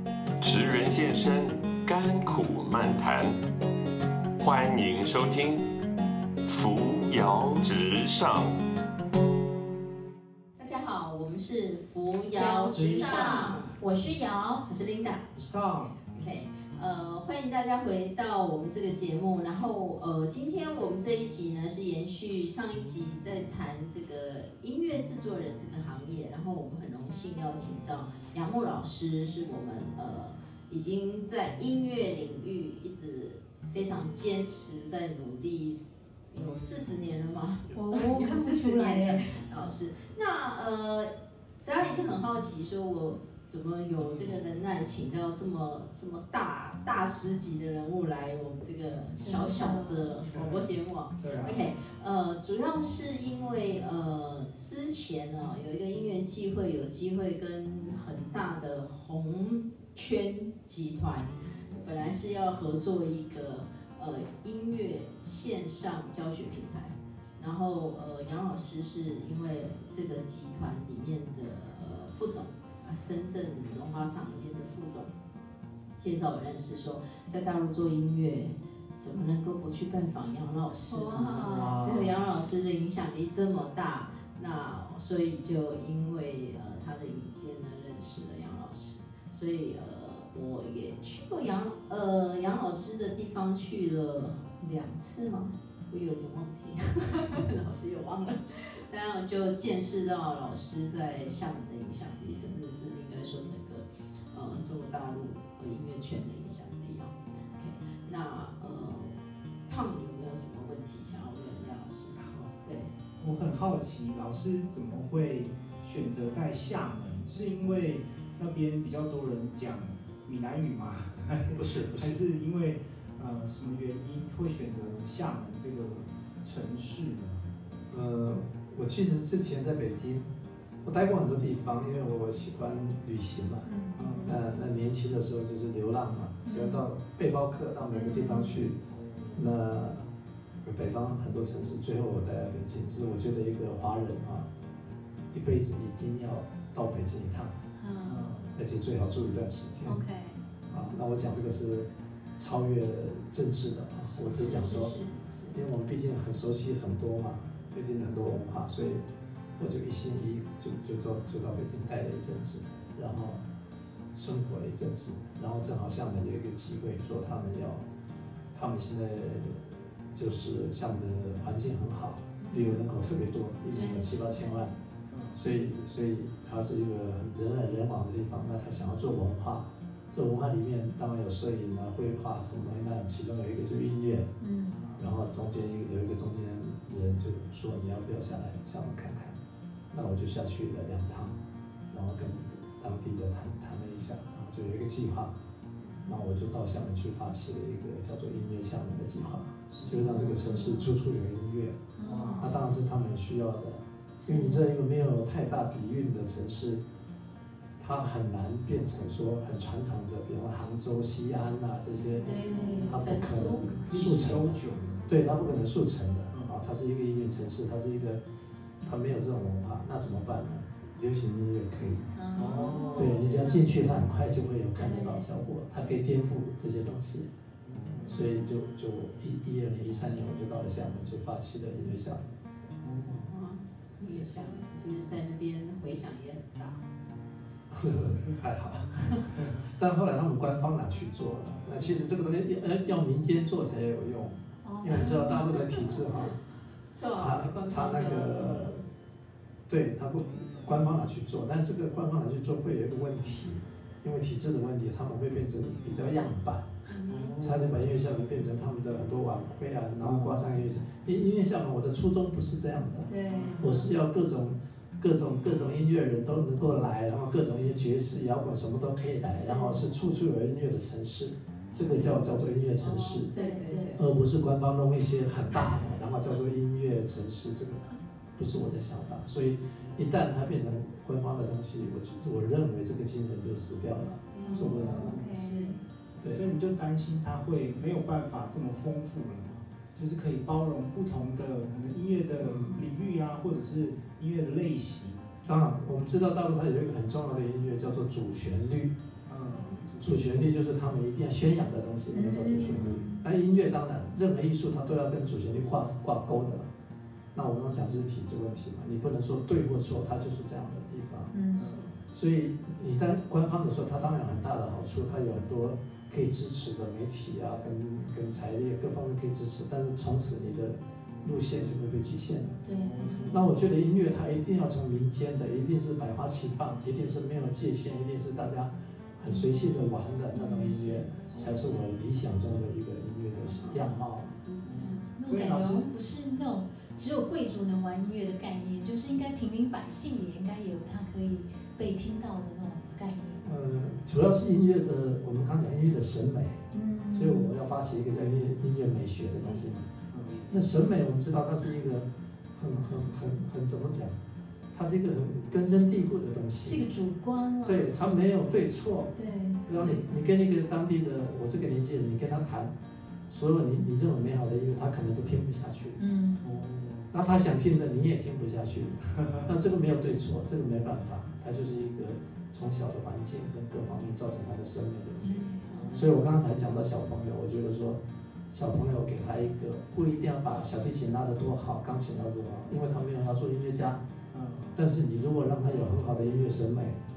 职人现身，甘苦漫谈。欢迎收听《扶摇直上》。大家好，我们是扶摇直上，我是瑶，我是 Linda。上 OK，呃，欢迎大家回到我们这个节目。然后，呃，今天我们这一集呢是延续上一集在谈这个音乐制作人这个行业。然后我们很荣幸邀请到杨牧老师，是我们呃已经在音乐领域一直非常坚持在努力有四十年了吗？我我看不出来耶，老师，那呃，大家一定很好奇，说我怎么有这个能耐请到这么这么大大师级的人物来我们这个小小的嗯广播节目啊？对啊， OK，呃，主要是因为呃，之前呢、有一个因缘际会，有机会跟很大的红圈集团，本来是要合作一个呃音乐线上教学平台，然后呃杨老师是因为这个集团里面的呃副总，啊深圳龙华厂里面的副总介绍我认识说，在大陆做音乐。怎么能够不去拜访杨老师呢？哇这个杨老师的影响力这么大，那所以就因为呃他的引荐呢，认识了杨老师，所以呃我也去过杨呃杨老师的地方去了两次吗？我有点忘记， 老师也忘了。然后就见识到老师在厦门的影响力，甚至是应该说整个呃中国大陆呃音乐圈的影响力哦。OK，那呃，Tom 有没有什么问题想要问杨老师？对，我很好奇，老师怎么会选择在厦门？是因为那边比较多人讲闽南语吗？不是不还是，是因为呃什么原因会选择厦门这个城市呢？呃，我其实之前在北京，我待过很多地方，因为我喜欢旅行嘛。那那年轻的时候就是流浪嘛，喜欢到背包客到每个地方去。那北方很多城市，最后我待在北京，是我觉得一个华人啊，一辈子一定要到北京一趟，嗯而且最好住一段时间，OK，啊。那我讲这个是超越政治的啊，我只是讲说。是因为我们毕竟很熟悉很多嘛，北京很多文化，所以我就一心一意就就到就到北京待了一阵子，然后生活了一阵子，然后正好厦门有一个机会，说他们要，他们现在就是厦门的环境很好，旅游人口特别多，一年有七八千万，所以所以它是一个人来人往的地方，那他想要做文化。做文化里面当然有摄影啊、绘画什么东西，那其中有一个就是音乐，嗯然后中间一个有一个中间人就说你要不要下来厦门看看？那我就下去了两趟，然后跟当地的谈谈了一下，然后就有一个计划，那我就到厦门去发起了一个叫做“音乐厦门”的计划，就是让这个城市处处有音乐。那当然这是他们需要的，因为你这一个没有太大底蕴的城市，它很难变成说很传统的，比方杭州、西安呐、这些，嗯它不可能速成悠的。久，对，它不可能速成的啊，它是一个音乐城市，它是一个，它没有这种文化，那怎么办呢？流行音乐可以，嗯哦对你只要进去，它很快就会有看得到的效果，它可以颠覆这些东西，所以就就一一二年、一三年我就到了厦门，就发起了音乐厦门。嗯也想就是在那边回响也很大， 还好，但后来他们官方拿去做了。那其实这个东西要呃要民间做才有用，因为你知道大陆的体制哈，做好他了官他方那就要做个了，对他不呃官方拿去做，但这个官方拿去做会有一个问题，因为体制的问题，他们会变成比较样板，嗯他就把音乐厦门变成他们的很多晚会啊，然后挂上音乐厦音音乐厦门，我的初衷不是这样的，对，我是要各种各种各种音乐人都能够来，然后各种音乐爵士、摇滚什么都可以来，然后是处处有音乐的城市，这个叫叫做音乐城市，哦对对对，而不是官方弄一些很大的，然后叫做音乐城市，这个不是我的想法。所以一旦它变成官方的东西，我就我认为这个精神就死掉了，做不了了。嗯，OK，是所对，以你就担心它会没有办法这么丰富了吗？就是可以包容不同的可能音乐的领域啊，或者是音乐的类型，当然，我们知道大陆它有一个很重要的音乐叫做主旋律，嗯，主旋律就是他们一定要宣扬的东西，那个叫主旋律。那音乐当然，任何艺术它都要跟主旋律挂挂钩的。那我们讲这是体制问题嘛，你不能说对或错，它就是这样的地方。嗯，所以你在官方的时候，它当然有很大的好处，它有很多可以支持的媒体啊，跟跟财力各方面可以支持，但是从此你的路线就会被局限了。对，没错，那我觉得音乐它一定要从民间的，一定是百花齐放，一定是没有界限，一定是大家很随性的玩的那种音乐，才是我理想中的一个音乐的样貌。那种感觉好像不是那种只有贵族能玩音乐的概念，就是应该平民百姓也应该有他可以被听到的那种概念。呃，主要是音乐的，我们刚讲音乐的审美，嗯所以我们要发起一个叫音乐音乐美学的东西。那审美我们知道它是一个很很很很怎么讲，它是一个很根深蒂固的东是一西。个主观了。对，它没有对错，对，然后你你跟一个当地的我这个年纪人，你跟他谈所有你你这种美好的音乐，他可能都听不下去。嗯，哦，那他想听的你也听不 下去，那这个没有对错，这个没办法，他就是一个从小的环境跟各方面造成他的审美的。对，嗯所以我刚才讲到小朋友，我觉得说小朋友给他一个不一定要把小提琴拉得多好，钢琴拉得多好，因为他没有要做音乐家，嗯，但是你如果让他有很好的音乐审美，